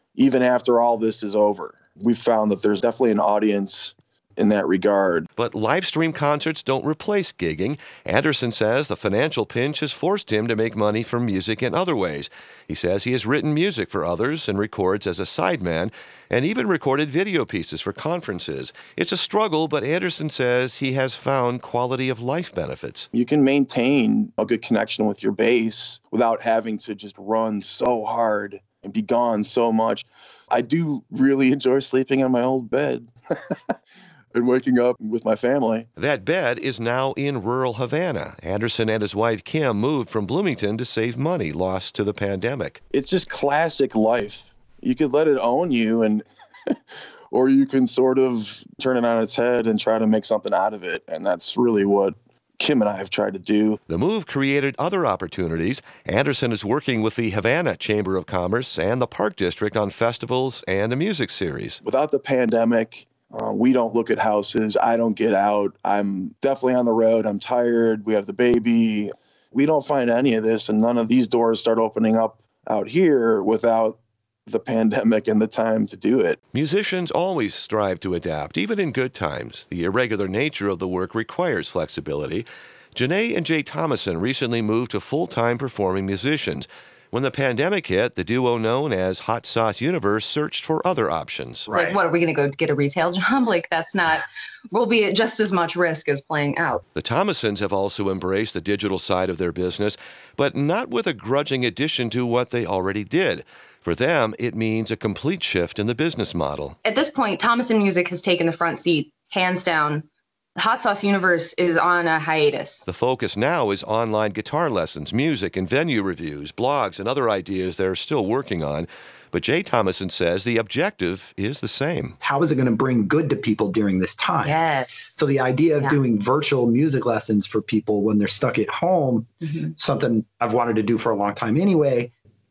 even after all this is over. We've found that there's definitely an audience in that regard. But live stream concerts don't replace gigging. Anderson says the financial pinch has forced him to make money from music in other ways. He says he has written music for others and records as a sideman, and even recorded video pieces for conferences. It's a struggle, but Anderson says he has found quality of life benefits. You can maintain a good connection with your base without having to just run so hard and be gone so much. I do really enjoy sleeping in my old bed and waking up with my family. That bed is now in rural Havana. Anderson and his wife Kim moved from Bloomington to save money lost to the pandemic. It's just classic life. You could let it own you and or you can sort of turn it on its head and try to make something out of it. And that's really what Kim and I have tried to do. The move created other opportunities. Anderson is working with the Havana Chamber of Commerce and the Park District on festivals and a music series. Without the pandemic, uh, we don't look at houses. I don't get out. I'm definitely on the road. I'm tired. We have the baby. We don't find any of this, and none of these doors start opening up out here without the pandemic and the time to do it. Musicians always strive to adapt, even in good times. The irregular nature of the work requires flexibility. Janae and Jay Thomason recently moved to full time performing musicians. When the pandemic hit, the duo known as Hot Sauce Universe searched for other options. It's like, what are we going to go get a retail job? Like, that's not, we'll be at just as much risk as playing out. The Thomasons have also embraced the digital side of their business, but not with a grudging addition to what they already did. For them, it means a complete shift in the business model. At this point, Thomason Music has taken the front seat, hands down. The Hot Sauce Universe is on a hiatus. The focus now is online guitar lessons, music and venue reviews, blogs, and other ideas they're still working on. But Jay Thomason says the objective is the same. How is it going to bring good to people during this time? Yes. So the idea of Yeah. doing virtual music lessons for people when they're stuck at home, Mhm. something I've wanted to do for a long time anyway.